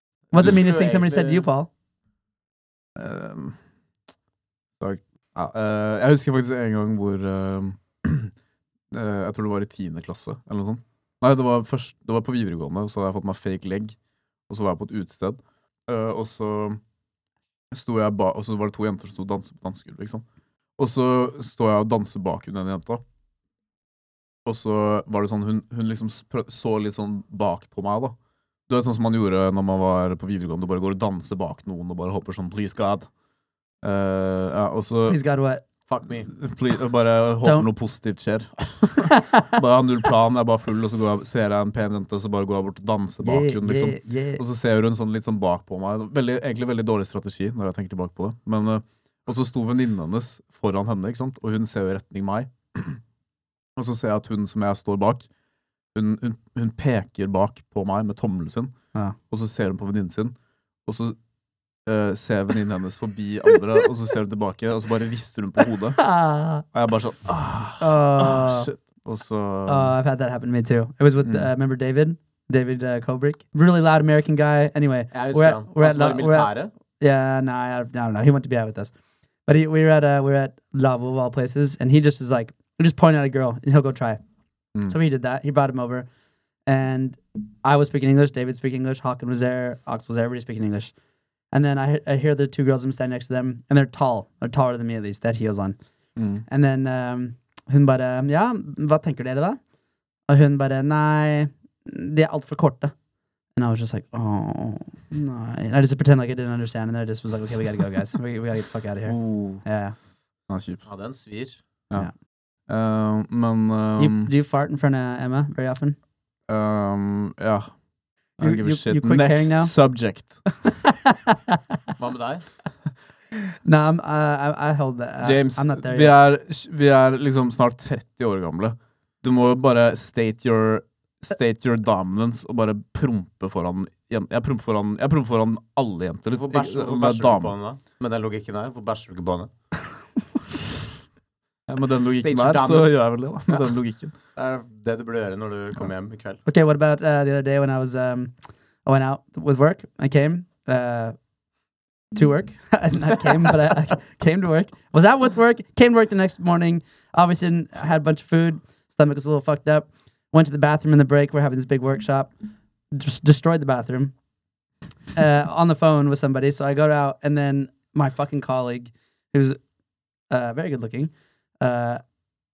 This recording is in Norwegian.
What's the Just meanest thing somebody create said to you, the- Paul? Ehm, takk. ja, eh, jeg husker faktisk en gang hvor ehm, eh, Jeg tror det var i tiende klasse, eller noe sånt. Nei, det var, først, det var på videregående, og så hadde jeg fått meg fake leg. Og så var jeg på et utested, eh, og så sto jeg ba, Og så var det to jenter som sto og danset på dansegulvet, ikke sant. Og så står jeg og danser bak hun ene jenta. Og så var det sånn Hun, hun liksom sprø- så litt sånn bak på meg, da. Du vet sånn som man gjorde når man var på videregående, du bare går og danser bak noen og bare hopper sånn 'please God'. Eh, ja, og så He's got what? Fuck me. Please, og bare håper Don't. noe positivt skjer. bare har null plan, jeg er bare full, og så går jeg, ser jeg en pen jente, og så bare går jeg bort og danser bak Yeah, hun, liksom. yeah, yeah. Og så ser hun sånn litt sånn bak på meg. Veldig, egentlig veldig dårlig strategi, når jeg tenker tilbake på det. Men, eh, og så sto venninnen hennes foran henne, ikke sant? og hun ser jo i retning meg. Og så ser jeg at hun som jeg står bak, hun, hun, hun peker bak på meg med tommelen sin, Ja. og så ser hun på venninnen sin, og så eh, ser venninnen hennes forbi andre, og så ser hun tilbake, og så bare rister hun på hodet. Ah, Og jeg bare sånn ah, uh, Shit. Og så Uh, I've had that happen to me too. It was with Mm. uh, remember David, David uh, Kobrick, really loud American guy. Anyway, We're Jeg husker at- han. we're at Han som var la- i we're at- militæret. yeah, no, I, I don't know. He went to be out with us, but he, we were at uh, we were at Lavo of all places, and he just was like, he just point at a girl, and he'll go try. it. Mm. So he did that. He brought him over, and I was speaking English. David speaking English. Hawkins was there. Ox was there. Everybody speaking English. And then I, he- I hear the two girls. I'm standing next to them, and they're tall. They're taller than me at least. That heels on. Mm. And then um, hun bare Ja, hva tenker dere da? Og hun bare Nei, de er altfor korte. And I was just like, oh, no. And I just pretend like I didn't understand. And then I just was like, okay, we gotta go, guys. We, we gotta get the fuck out of here. Oh, Yeah. den er kjip. Ja, den svir. Eh, men Do you, ehm, do you fart in front of Emma very often? ehm, Ja. I You- don't give a you- you shit. quit Next caring now? Uh, subject. Hva med deg? no, I'm, uh, I, I hold that. I, James, I'm not there vi yet. er, vi er liksom snart 30 år gamle. Du må jo bare state your, state your dominance og bare prompe foran jen- Jeg promper foran, jeg promper foran alle jenter. Hvorfor bæsjer Ikke- hvorfor om det er bæsjer du ikke dame. på henne? da? Med den logikken der, hvorfor bæsjer du ikke på henne? Ja, med den logikken State your der, så dominance. gjør jeg vel det. da Med den logikken Det er det du burde gjøre når du kommer hjem i kveld. Okay, what about uh, the other day when I was, um, I went out with work. I came uh, to work. I did not came, but I, I came to work. Was out with work. Came to work the next morning. Obviously, didn't- I had a bunch of food. Stomach was a little fucked up. Went to the bathroom in the break. We're having this big workshop. Just destroyed the bathroom. Uh, on the phone with somebody. So I go out, and then my fucking colleague, who's uh, very good looking, uh,